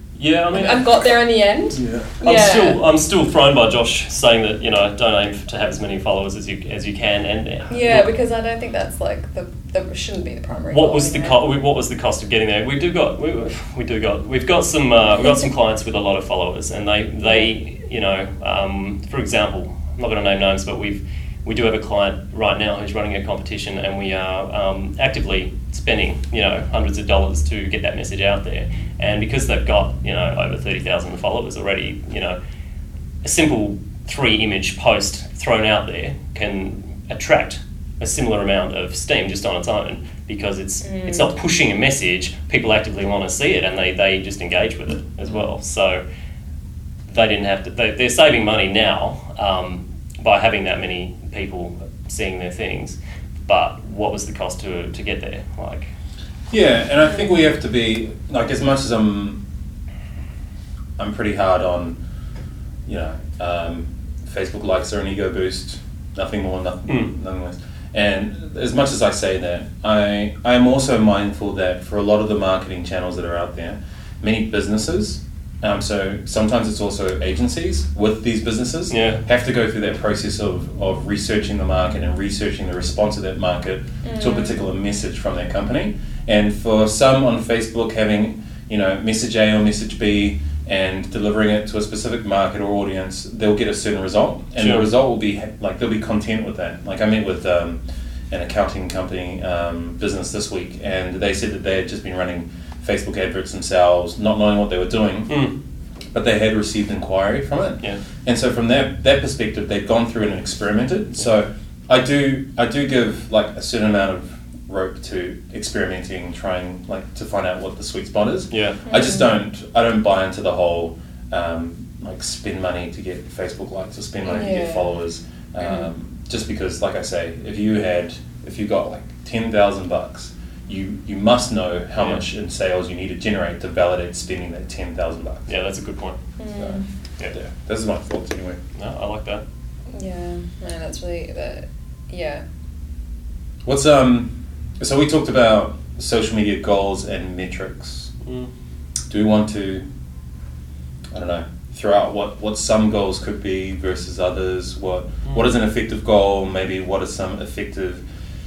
Yeah, I mean, I've got there in the end Yeah. I'm Yeah. still I'm still thrown by Josh saying that you know don't aim to have as many followers as you as you can and uh, Yeah, what- because I don't think that's like the that shouldn't be the primary. what goal was the anyway. co- what was the cost of getting there? We do got we, we do got we've got some uh, we've got some clients with a lot of followers and they they you know um, for example I'm not going to name names but we've we do have a client right now who's running a competition and we are um, actively spending you know hundreds of dollars to get that message out there. And because they've got you know over 30,000 followers already you know a simple three image post thrown out there can attract a similar amount of steam just on its own because it's it's not pushing a message. People actively want to see it and they, they just engage with it as well. So they didn't have to they, they're saving money now um, by having that many people seeing their things but what was the cost to, to get there like Yeah, and I think we have to be like as much as I'm, I'm pretty hard on, you know, um, Facebook likes are an ego boost, nothing more, nothing, Mm. nothing less. And as much as I say that, I I am also mindful that for a lot of the marketing channels that are out there, many businesses. Um, so sometimes it's also agencies with these businesses Yeah. have to go through that process of, of researching the market and researching the response of that market to a Mm. particular message from that company. And for some on Facebook having, you know, message A or message B and delivering it to a specific market or audience, they'll get a certain result. And the result will be, like, they'll be content with that. Like, I met with um, an accounting company um, business this week, and they said that they had just been running Facebook adverts themselves, not knowing what they were doing, Mm. but they had received inquiry from it. Yeah. And so from that that perspective, they've gone through and experimented. So I do I do give like a certain amount of rope to experimenting, trying like to find out what the sweet spot is. Yeah. I just don't I don't buy into the whole um, like spend money to get Facebook likes or spend money to get followers. Um, Mm. Just because, like I say, if you had if you got like ten thousand bucks. You, you must know how Yeah. much in sales you need to generate to validate spending that ten thousand bucks. Yeah, that's a good point. Mm. Yeah. Yeah, this is my thoughts anyway. No, I like that. Yeah, no, that's really the yeah. What's um? So we talked about social media goals and metrics. Mm. Do we want to? I don't know. Throw out what what some goals could be versus others. What what is an effective goal? Maybe what are some effective